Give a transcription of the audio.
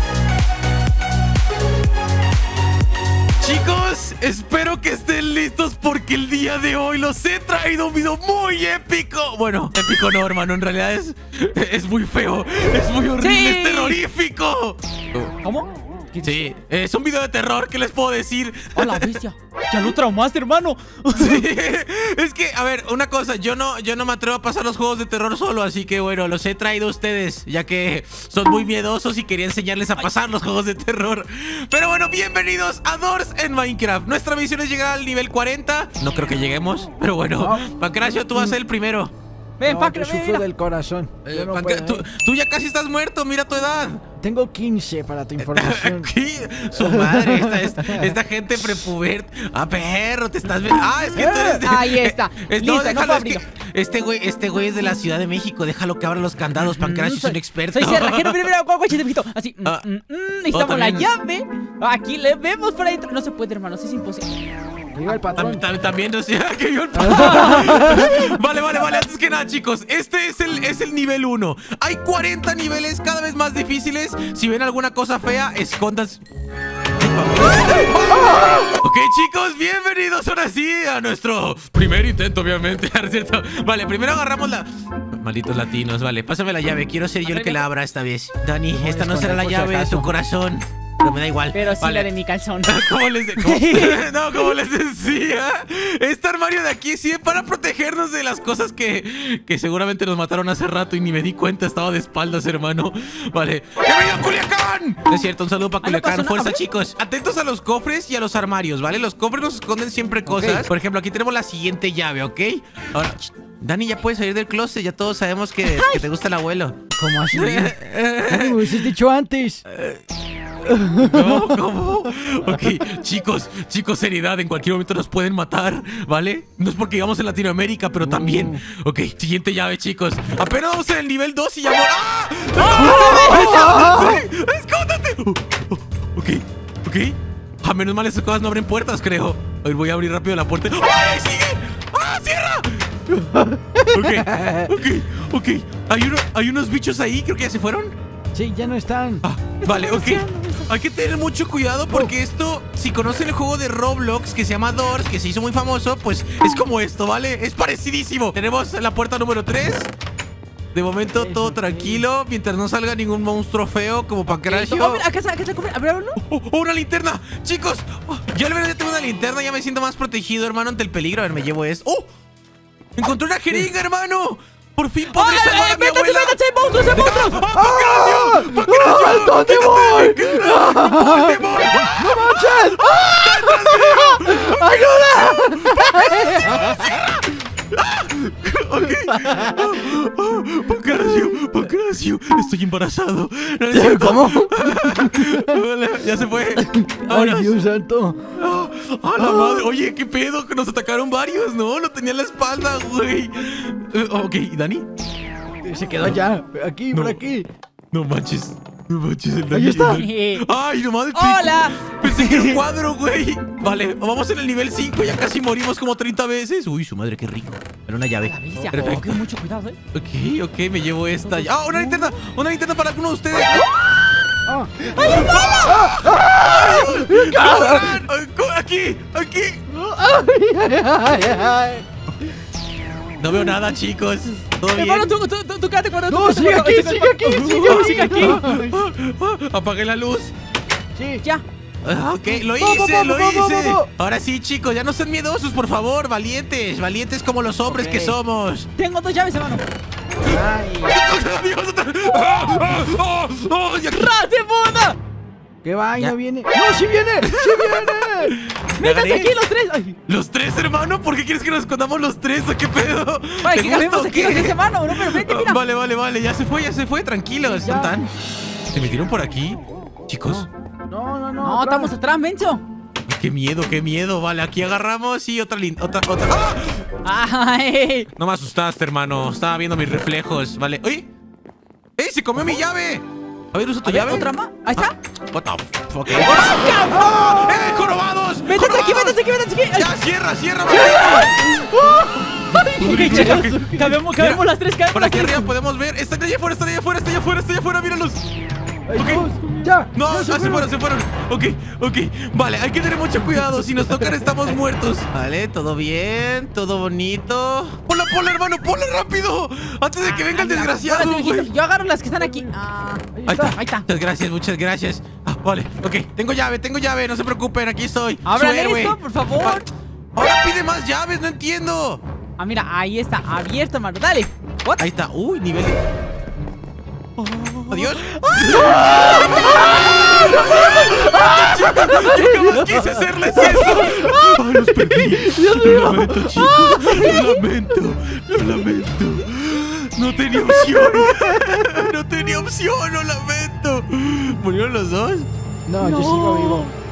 Chicos, espero que estén listos porque el día de hoy los he traído un video muy épico. Bueno, épico no, hermano, en realidad es, es muy feo, es muy horrible, Sí. es terrorífico. ¿Cómo? ¿Qué Sí, es un video de terror, ¿qué les puedo decir? ¡Hola, bestia! ¡Ya lo traumaste, hermano! Sí, es que, a ver, una cosa, yo no, yo no me atrevo a pasar los juegos de terror solo, así que bueno, los he traído a ustedes, ya que son muy miedosos y quería enseñarles a pasar los juegos de terror. Pero bueno, bienvenidos a Doors en Minecraft. Nuestra misión es llegar al nivel 40. No creo que lleguemos, pero bueno, Pancracio, tú vas a ser el primero. Ven, No, Pac, yo ven, sufro del corazón. Eh, Yo no Pancra- puedo, tú, ¿eh? tú ya casi estás muerto, mira tu edad. Tengo 15 para tu información. Su madre, esta, esta, esta gente prepubert. Ah, perro, te estás viendo. Ah, es que tú eres de. Ahí está. Eh, Listo, no, no déjalo, es que este güey, este güey es de la Ciudad de México. Déjalo que abra los candados. Pancracio es un experto. Mm, Soy cerrajero, mira, mira, guau. Así, mm, Ah. mm, mm, necesitamos la también. llave. Aquí le vemos para adentro. No se puede, hermanos, es imposible. Llega el patrón. tam- También, o sea, que yo... Vale, vale, vale. Antes que nada, chicos, este es el, es el nivel 1. Hay 40 niveles cada vez más difíciles. Si ven alguna cosa fea, escondas. Ok, chicos, bienvenidos ahora sí a nuestro primer intento, obviamente. ¿no cierto? Vale, primero agarramos la. Malditos latinos, vale, pásame la llave. Quiero ser yo el que la abra esta vez. Dani, esta no será la llave de tu corazón. Pero me da igual. Pero sí Vale. la de mi calzón. ¿Cómo les, cómo- no, como les decía, este armario de aquí sí es para protegernos de las cosas que, que seguramente nos mataron hace rato y ni me di cuenta, estaba de espaldas, hermano. Vale. ¡Bienvenido Culiacán! Es cierto, un saludo para Ah, no Culiacán. Fuerza, chicos. Atentos a los cofres y a los armarios, ¿vale? Los cofres nos esconden siempre cosas. Por ejemplo, aquí tenemos la siguiente llave, ¿ok? Ahora, Dani, ya puedes salir del closet, ya todos sabemos que, que te gusta el abuelo. ¿Cómo así? Me hubieses dicho antes. No, ¿cómo? Ok, chicos, chicos, seriedad, en cualquier momento nos pueden matar, ¿vale? No es porque vivamos en Latinoamérica, pero también. Ok, siguiente llave, chicos. Apenas vamos en el nivel 2 y ya... mor- ¡Ah! ¡Ah! Oh, ok, ok. A menos mal esas cosas no abren puertas, creo. A ver, voy a abrir rápido la puerta. ¡Ay, sigue! ¡Ah, cierra! Ok, ok, ok. Hay, uno- hay unos bichos ahí, creo que ya se fueron. Sí, ya no están. Ah, vale, ok. Hay que tener mucho cuidado porque esto, si conocen el juego de Roblox que se llama Doors, que se hizo muy famoso, pues es como esto, ¿vale? Es parecidísimo. Tenemos la puerta número 3. De momento todo tranquilo, mientras no salga ningún monstruo feo como Pancracio. Oh, mira, acá está, acá está, a ver, ábrelo. ¡Oh, oh, una linterna! Chicos, oh, yo al menos ya tengo una linterna, ya me siento más protegido, hermano, ante el peligro. A ver, me llevo esto. ¡Oh! ¡Encontré una jeringa, hermano! ¡Por fin podré ¡Ah, salvar eh, a mi métanse, abuela! métanse, monstruos, hay monstruos! ¡Ah, Pancracio! ¡Pancracio! ¿Dónde voy? ¡Voldemort! ¡No manches! Ok. Oh, estoy embarazado. No. ¿Cómo? Ya se fue. ¡Ay, Vámonos. Dios santo! ¡Ah, la madre! Oye, ¿qué pedo? Que nos atacaron varios, ¿no? Lo tenía en la espalda, güey. Eh, ok, ¿y Dani? Se quedó allá. Aquí, por No. aquí. No manches. No manches, el Dani. Ahí está. el. ¡Ay, no mames! ¡Hola! Pensé que era un cuadro, güey. Vale, vamos en el nivel 5. Ya casi morimos como 30 veces. Uy, su madre, qué rico. Era una llave. La. Perfecto. Ok, mucho cuidado, eh. Ok, ok, me llevo esta. ¡Ah, una linterna! ¡Una linterna para alguno de ustedes! Ah, ¡Corran! ¡Aquí! ¡Aquí! ay, ay, ay. No veo nada, chicos. ¿Todo bien? Hermano, tú, tú, tú, tú quédate con No, sigue aquí, sigue aquí, sigue aquí. sigue aquí. Apagué la luz. Sí. Ya. Ah, ok, lo hice, lo hice. Ahora sí, chicos, ya no sean miedosos, por favor. Valientes, valientes como los hombres que somos. Tengo dos llaves, hermano. Ay, Dios, ya- ¡Rate, bunda! ¿Qué va? ¿Y Ya. no viene? ¡No, sí viene! ¡Sí viene! ¡Métanse aquí los tres! Ay, ¿Los tres, hermano? ¿Por qué quieres que nos escondamos los tres? ¿O qué pedo? Vale, ¿Te que cambiemos gusta o aquí los qué? tres, hermano. No, pero vete, mira. Vale, vale, vale. Ya se fue, ya se fue. Tranquilos. ¿Tan, tan? ¿Se metieron por aquí? Chicos. No, no, no. No, atrás. estamos atrás, menso. Qué miedo, qué miedo. Vale, aquí agarramos y otra lin- otra, otra. ¡Ah! Ay. No me asustaste, hermano. Estaba viendo mis reflejos. Vale. ¡Uy! ¡Ey! ¡Se comió mi llave! A ver, usa tu llave. ¿Otra más? Ahí está. What the fuck? ¡Ah! ¡Eh! ¡Jorobados! Métanse aquí, métanse aquí, métanse aquí. ¡Ya, cierra, cierra! Ok, chicos. Cabemos, las tres, Por aquí arriba podemos ver. Están allá afuera, están allá afuera, están allá afuera, están allá afuera, míralos. Ahí Ok. vamos, Ya. No, ya ah, se fueron, se fueron. Ok, ok. Vale, hay que tener mucho cuidado. Si nos tocan, estamos muertos. Vale, todo bien, todo bonito. Ponla, ponla, hermano, ponla rápido. Antes de que venga el desgraciado, güey. Yo agarro las que están aquí. Ah, Ahí está, ahí está. Muchas gracias, muchas gracias. Ah, vale, ok. Tengo llave, tengo llave. No se preocupen, aquí estoy. Héroe. esto, por favor. Ah, Ahora pide más llaves, no entiendo. Ah, mira, ahí está, abierto, hermano. Dale. What? Ahí está. Uy, nivel de... Adiós. Yo jamás quise hacerles eso. Ay, los perdí. Lo lamento, chicos. Lo lamento. Lo lamento. No tenía opción. No tenía opción, lo lamento. ¿Murieron los dos? No, yo sigo vivo.